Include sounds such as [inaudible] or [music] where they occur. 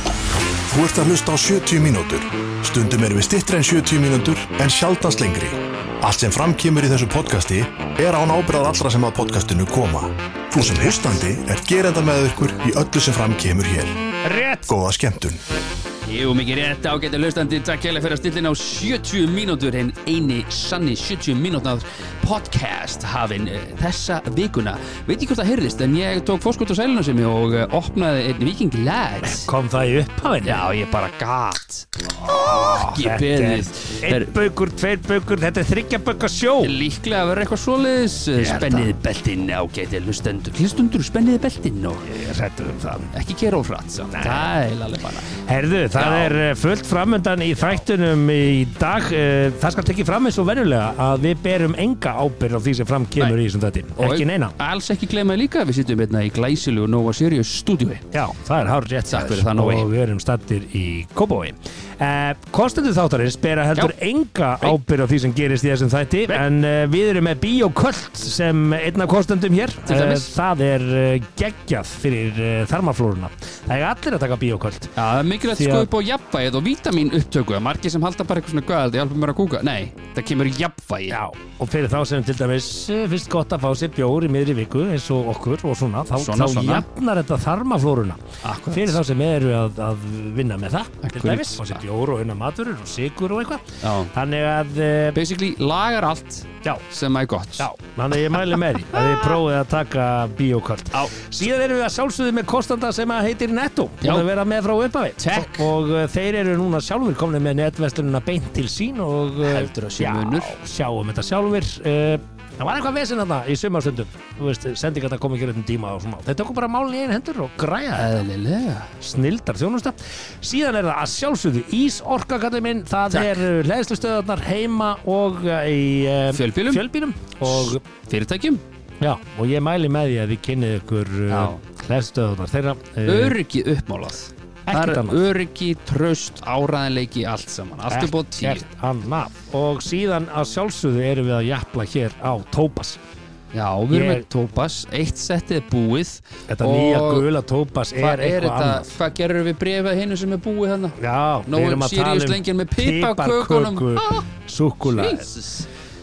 Þú ert að hlusta á 70 mínútur. Stundum erum við stittri en 70 mínútur en sjaldans lengri. Allt sem framkýmur í þessu podcasti er án ábyrðað allra sem að podcastinu koma. Þú sem hlustandi er gerenda með ykkur í öllu sem framkýmur hér. Rétt Góða skemmtun. Jú, mikið rétt ágættu hlustandi, takk hérlega fyrir að stillin á 70 mínútur en eini sanni 70 mínútnar podcast hafin eh, þessa vikuna. Veit ekki hvort það heyrðist en ég tók fórskot á sæluna sem ég og eh, opnaði einn Viking Lads. [laughs] Kom það í upphafinu Já, ég bara gat. Ekki beðið. Einn Her- baukur, tveir baukur, þetta er þryggja bauka sjó Líklega verður eitthvað svoleiðis eh, Ég held Spennið beltin ágæti hlustendur Hlustundur spennið beltin og Ég er hræddur um það ekki gera of hratt samt. Það er alveg bara Herðu, það Já. er eh, fullt framöndan í þættunum í dag Eh, Það skal tekið fram eins og verulega að við berum enga ábyrð á því sem fram kemur Nei. í þessum þætti Og Ekki neina Alls ekki glemma líka að Við sittum hérna í glæsilu og Nova Sirius stúdíu Já, það er hár rétt hjá Takk fyrir þér. það, Nói. Og við erum stattir í Kóbói eh, Kostendur þáttarins bera heldur Já. enga ábyrð á því sem gerist í þessum þætti Nei. En eh, við erum með Bíoköld sem einn af kostendum hér Til dæmis. Það er eh, geggjað fyrir eh, þarmaflóruna Það er allir að taka Bíoköld Já, það er mikilvægt Því sko að- upp á jafnvægið og vítamin upptöku að margir sem halda bara eitthvað svona gæðald ég alveg mér að kúka, nei, það kemur jafnvægi Já, og fyrir þá sem til dæmis eh, finnst gott að fá sér bjór í miðri viku eins og okkur og svona, þá, Svona, þá svona. jafnar þetta þarmaflóruna. Akkúrat. Fyrir þá sem eru að, að vinna með það, til Akkúrat. dæmis, fá sér bjór og unna maturur og sigur og eitthvað. Já. Þannig að, eh, basically lagar allt já, sem er gott já, þannig að ég mæli með því að þið prófið að taka bíókvöld. Já. Síðan erum við að sjálfsögðu með kostanda sem að heitir Netto, Já. búin að vera með frá upphafi. Takk. Og eh, þeir eru núna sjálfur komni með netverslununa beint til sín og... eh, Heldur að sé munur. Já, sjáum þetta sjálfur. eh, Það var eitthvað vesinn þarna í sumarstundum, þú veist, sendingarna kom ekki réttum tíma og svona. Þeir tóku bara málin í einu hendur og græja þetta. Eðlilega Snildar þjónusta. Síðan er það að sjálfsögðu Ísorka, kallið minn, það Takk. Takk. er leðslustöðarnar heima og eh, í eh, Fjölbýlum. fjölbýlum. Og Fyrirtækjum, Já, og ég mæli með því að þið kynnið ykkur Já. hlæðstöðunar þeirra. Uh, öryggi uppmálað Það Ekkert er annað. öryggi, tröst, áræðinleiki, allt saman Allt upp á tíu Ekkert annað. Og síðan að sjálfsögðu erum við að jafla hér á Tópas. Já, við erum Ég- með tópas, eitt settið er búið Þetta og nýja gula Tópas er Hvað er eitthvað þetta, annað. hvað gerir við brefið hinu sem er búið hérna? þarna? Já, Nói við erum að Sirius tala lengjan um með piparkökunum. [laughs] Ah, súkulæði. Jesus